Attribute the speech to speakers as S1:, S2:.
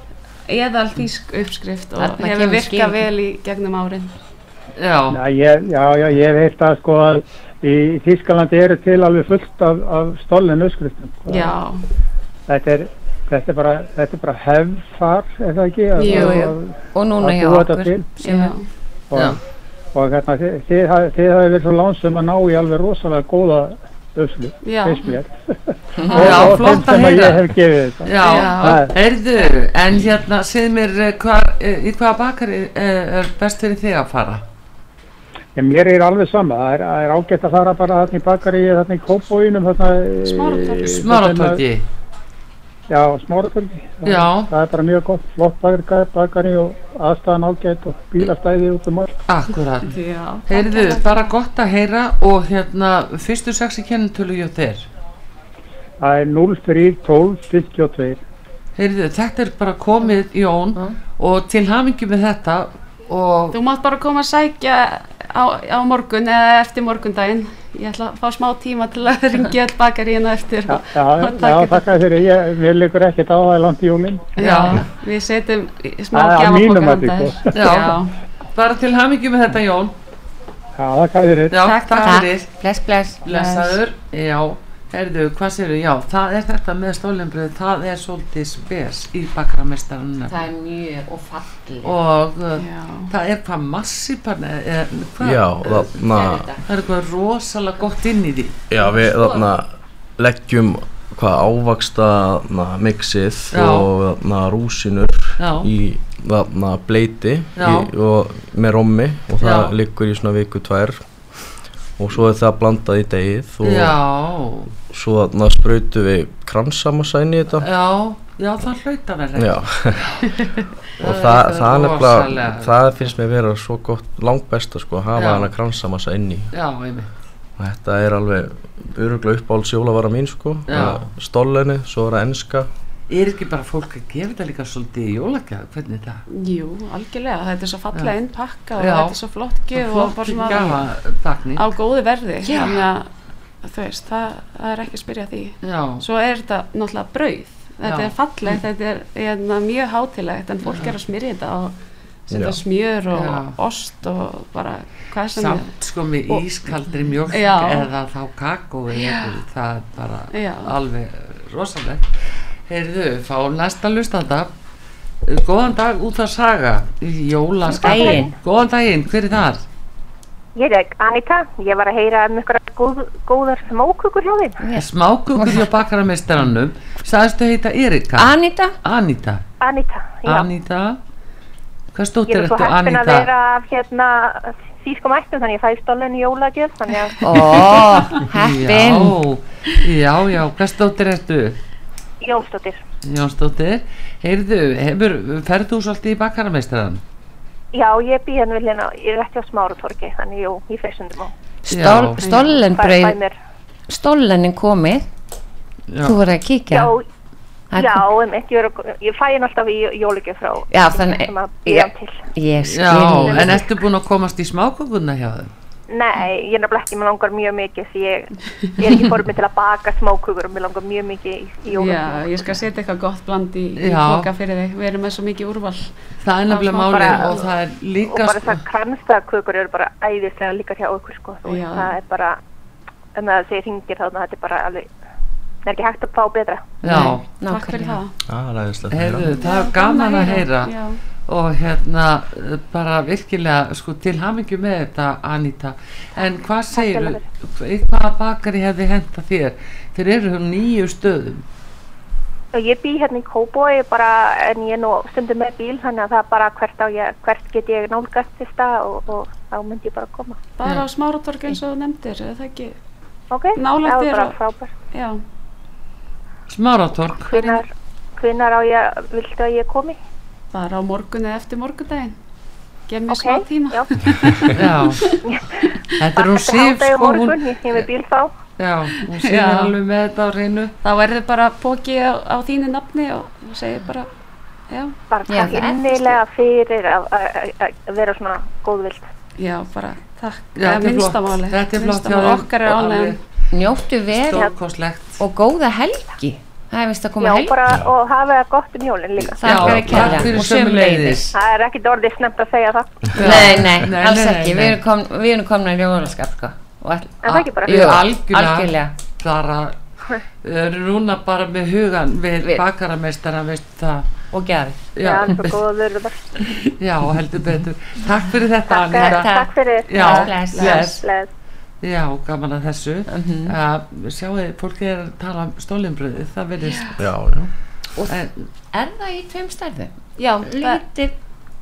S1: eðal þýsk uppskrift og
S2: Þarna
S1: hefur
S2: kemur
S1: virkað
S2: skýringin.
S1: vel í gegnum árin.
S3: Já.
S4: Já, ég, já, já, ég hef heilt að sko að í Þískalandi eru til alveg fullt af, af stollen uppskriftum. sko.
S1: Já.
S4: Þetta er, þetta er bara, þetta er bara hefð þar, er það ekki? Að-
S2: Jú, jú.
S4: að-
S2: Og núna
S4: að
S2: hjá
S4: búa þetta
S2: okkur.
S4: til.
S2: Já.
S4: Og,
S2: Já.
S4: og hérna, þið, þið, hafið- þið hafið verið svo lánsum að ná í alveg rosalega góða uppskrif,
S3: Já.
S4: finnst mér.
S3: Já,
S4: og þeim
S3: flott að
S4: sem að
S3: heyra.
S4: ég hef gefið þetta.
S3: Já,
S4: Það er-
S3: heyrðu, en hérna, segð mér eh, hvar, eh, í hvaða bakari eh, er best fyrir þig að fara?
S4: En mér er alveg sama, það er, það er ágætt að fara bara þarna í bakari, þarna í kópóinum, þarna... eh,
S3: Smáratorgi. Smáratorgi.
S4: Já, smáratorgi. Það-
S3: Já.
S4: Það er bara mjög gott, flott bakari, bakari og aðstæðan ágætt og bílastæði út um allt.
S3: Akkurat.
S1: Já.
S3: Heyrðu, bara gott að heyra og hérna, fyrstu sexi kennitölu hjá þér.
S4: Það er 03 12 52.
S3: Heyrðu, þetta er bara komið Jón og til hamingi með þetta og
S1: Þú mátt bara koma að sækja á, á morgun eða eftir morgundaginn. Ég ætla að fá smá tíma til að ringja all bakar í hérna eftir. og-
S4: Já,
S1: og taka
S4: já,
S1: þetta.
S4: þakka þér fyrir, ég, mér liggur ekkert á það er langt í júlinn.
S1: Já, við setjum í smá
S4: Að- að mínum
S1: gjafabóka
S4: mati, sko.
S1: Já. Já.
S3: bara til hamingi með þetta Jón.
S4: Já, þakka þér fyrir.
S3: Já, takk, fyrir.
S2: Bless, bless.
S3: Blessaður, já, heyrðu, hvað séru, já, það er þetta með stólinbröð, það er svolítið spes í bakramestaranum.
S2: Það er mjög Hérna. og fallið.
S3: og uh, það er hvað massipan er, hvað,
S5: Já, þarna-
S3: það er eitthvað rosalega gott inn í því
S5: Já, við
S3: Sko-
S5: þarna leggjum hvað ávaksta na, mixið
S3: Já.
S5: og þarna rúsinur
S3: Já.
S5: í þarna bleiti í,
S3: Já.
S5: og með rommi og það
S3: Já.
S5: liggur í svona viku tvær og svo er það blandað í degið og
S3: Já.
S5: svo þarna sprautum við kransamasæn í þetta
S3: já, já, það hlaut að vera
S5: Já. og
S3: Það
S5: það,
S3: er
S5: það, nefnilega,
S3: rosalega.
S5: það finnst mér vera svo gott langbesta sko að hafa
S3: Já.
S5: hana kransamassa inn í
S3: já, einmitt
S5: og þetta er alveg öruglega uppáhalds jólavara mín sko
S3: Já.
S5: Það er stollenni, svo er það enska
S3: er ekki bara fólk að gefa þetta líka svolítið í jólagjaðu, hvernig er það
S1: Jú, algjörlega, þetta er svo fallega
S3: Já.
S1: innpakka og
S3: Já.
S1: þetta er svo flott gjöf og bara svona
S3: gafapakning.
S1: á góðu verði.
S3: Já.
S1: Þannig að þú veist, það, það er ekki að spyrja því.
S3: Já.
S1: Svo er þetta náttúrulega brauð. Þetta
S3: Já.
S1: er fallegt, þetta er, er mjög hátilegt en fólk er að smyrja þetta og
S3: Já.
S1: setja smjör og
S3: Já.
S1: ost og bara hvað sem er.
S3: samt sko með
S1: Og-
S3: ískaldri mjólk
S1: Já.
S3: eða þá kakó eða
S1: Já.
S3: eitthvað, það er bara
S1: Já.
S3: alveg rosalegt heyrðu, fá næsta lustanda góðan dag út að saga í jólaskapin
S6: Daginn.
S3: góðan daginn, hver er þar?
S6: Ég er Anita, ég var að heyra um ykkur góð, góðar smákökur hjá þeim.
S3: smákukur hjá bakarameistaranum sagðist þau heita Erika
S2: Anita
S3: Anita,
S6: Anita, já.
S3: Anita. hvað
S6: ég
S3: stóttir
S6: er svo
S3: þetta
S6: heppin að
S3: Anita?
S6: vera af hérna sískum ættum þannig að ég fæ stólinn í jólagjöf þannig að
S3: Ó,
S6: heppin.
S3: Já, já, já, hvað stóttir þetta?
S6: Jónsdóttir.
S3: Jónsdóttir, heyrðu, hefur, ferð þú svolítið í bakkarameistaran?
S6: Já, ég býð hérna vilja, ég er ekki á Smárutorgi þannig jú, ég fer sundum á.
S2: Stol,
S3: Já.
S2: stollenbrauð-
S6: Fæ- fæ mér.
S2: Stollenin komið.
S3: Já.
S2: Þú voru að kíkja.
S6: Já,
S2: Það-
S6: já, einmitt, ég, er að- ég fæ hérna alltaf í jólagjöf frá.
S2: Já, þannig-
S6: sem að býða
S2: já.
S6: til.
S2: Ég skil.
S3: Já, en ertu búin að komast í smákökunna hjá þau?
S6: Nei, ég er nefnilega ekki, mér langar mjög mikið því ég, ég er ekki formið til að baka smákukur og mér langar mjög mikið í, í jólum.
S1: Já, ég skal setja eitthvað gott bland í, í
S3: Já.
S1: boka fyrir þig, við erum með svo mikið úrval
S3: Það er nefnilega
S1: Þá
S3: málið
S1: bara-
S3: og það er
S6: og
S3: líka sko-
S6: bara það kranstakukur eru bara æðislega líka hjá okkur sko Þú veist,
S1: Já.
S6: það er bara um að segja hringir þarna þetta er bara alveg það er ekki hægt að fá betra
S3: Já.
S1: Takk fyrir það
S5: Það er aðeinslega
S3: Heyrðu, það er gaman að heyra
S1: Já.
S3: og hérna eh, bara virkilega sko til hamingju með þetta Anita en hvað segir hvaða bakari hefði henda þér þeir eru um nýju stöðum
S6: og ég bý hérna í Kóboi bara en ég er nú stundum með bíl þannig að það er bara hvert, á ég, hvert get ég nálgast til stað og, og þá myndi ég bara koma
S1: Bara á smáratorg eins og þú nefndir, eða það ekki
S6: ok,
S1: Nálægt
S6: það er
S1: þér
S6: bara
S1: og-
S6: frábært
S1: já.
S3: Smáratorg
S6: hvenar, hvenar á ég, viltu að ég komi?
S1: bara á morgun eða eftir morgundaginn gef mér smá tíma
S6: já.
S3: Já, þetta er hún síf
S6: hádegi á
S3: sko
S6: morgun,
S3: hún,
S6: ég hef með bíl þá
S3: já, hún síf
S1: Já.
S3: alveg með þetta á reynu
S1: þá er þið bara bóki á, á þínu nafni og þú segir bara já,
S6: bara takk innilega fyrir að- að að- að vera svona góðvild
S1: já, bara takk,
S3: Já,
S1: eða
S3: þetta er
S1: minnsta
S3: flott.
S1: máli.
S3: Þetta er flott
S1: Minnsta
S3: hjá
S1: máli.
S3: þér.
S1: okkar er
S3: Og
S1: ánægum
S2: njóttu vel
S3: Stórkostlegt.
S2: og góða helgi það er vist að koma
S6: Já,
S2: helgi
S6: bara og hafa það gott um jólinn líka
S2: Takk Já, fyrir takk kærlega. fyrir Og sömuleiðis. sömuleiðis.
S6: Það er ekkit orðið snemmt að segja það
S2: nei, nei,
S6: Nei,
S2: alls
S6: nei, nei,
S2: ekki
S6: nei.
S2: við erum, kom, við erum komin að jólaskap sko. Og all-
S6: En það ekki bara-
S2: Jú,
S3: algjörlega,
S2: algjörlega.
S3: bara er núna bara með hugan við,
S2: Við-
S3: við. bakaramestara veist það
S2: og gerð
S3: já,
S6: Já, það er góður og það
S3: já, heldur betur takk fyrir þetta
S6: Takk,
S3: Anita.
S6: takk fyrir.
S3: já,
S6: Bless.
S3: bless.
S6: Bless.
S3: já, gaman að þessu uh
S2: Mhm.
S3: sjáu, fólki er að tala um stólinbröði það verðist
S5: Já, já.
S3: en,
S2: er það í tveim stærðum
S1: já,
S2: lítið